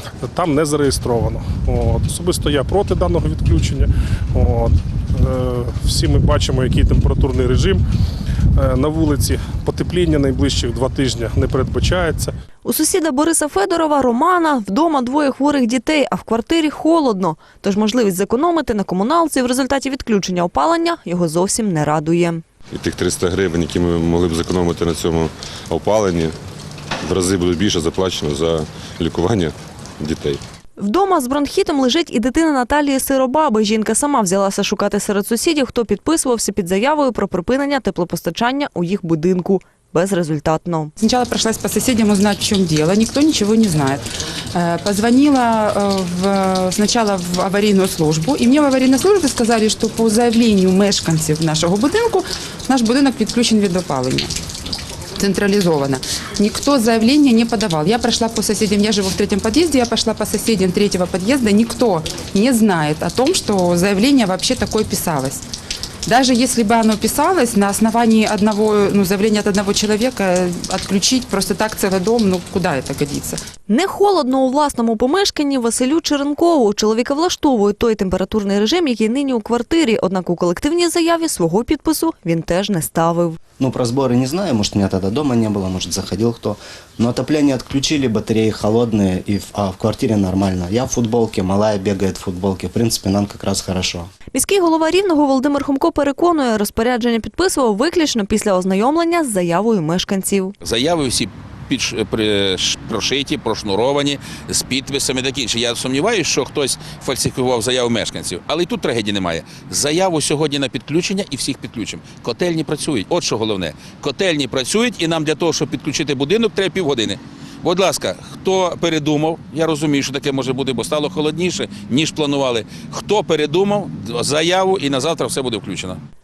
там не зареєстровано. От. Особисто я проти даного відключення. От. Е, Всі ми бачимо, який температурний режим е, на вулиці. Потепління найближчих два тижні не передбачається. У сусіда Бориса Федорова Романа вдома двоє хворих дітей, а в квартирі холодно. Тож можливість зекономити на комуналці в результаті відключення опалення його зовсім не радує. І тих 300 гривень, які ми могли б зекономити на цьому опаленні, в рази буде більше заплачено за лікування дітей. Вдома з бронхітом лежить і дитина Наталії Сиробаби. Жінка сама взялася шукати серед сусідів, хто підписувався під заявою про припинення теплопостачання у їх будинку безрезультатно. Спочатку пройшлась по соседям, узнати, в чому діло. Ніхто нічого не знає. Э, позвонила э, в, спочатку в аварійну службу, і мені в аварійній службі сказали, что по заявлению мешканців нашого будинку наш будинок відключений від опалення. централизовано. Никто заявление не подавал. Я прошла по соседям, я живу в третьем подъезде, я пошла по соседям третьего подъезда. Никто не знает о том, что заявление вообще такое писалось. Даже если бы оно писалось, на основании одного ну, заявления от одного человека отключить просто так целый дом, ну куда это годится? Не холодно у власному помешканні Василю Черенкову. Чоловіка влаштовує той температурний режим, який нині у квартирі. Однак у колективній заяві свого підпису він теж не ставив. Ну про збори не знаю. Може, мене тоді вдома не було, може заходив хто. Ну отоплення відключили, батареї холодні, і в, а в квартирі нормально. Я в футболці, малая бігає в футболці. В принципі, нам якраз хорошо. Міський голова Рівного Володимир Хомко переконує, розпорядження підписував виключно після ознайомлення з заявою мешканців. Заяви всі підш- прошиті, прошнуровані з підписами таке інше. Я сумніваюся, що хтось фальсифікував заяву мешканців, але і тут трагедії немає. Заяву сьогодні на підключення і всіх підключимо. Котельні працюють. От що головне. Котельні працюють, і нам для того, щоб підключити будинок, треба півгодини. Будь ласка, хто передумав, я розумію, що таке може бути, бо стало холодніше, ніж планували. Хто передумав, заяву і на завтра все буде включено.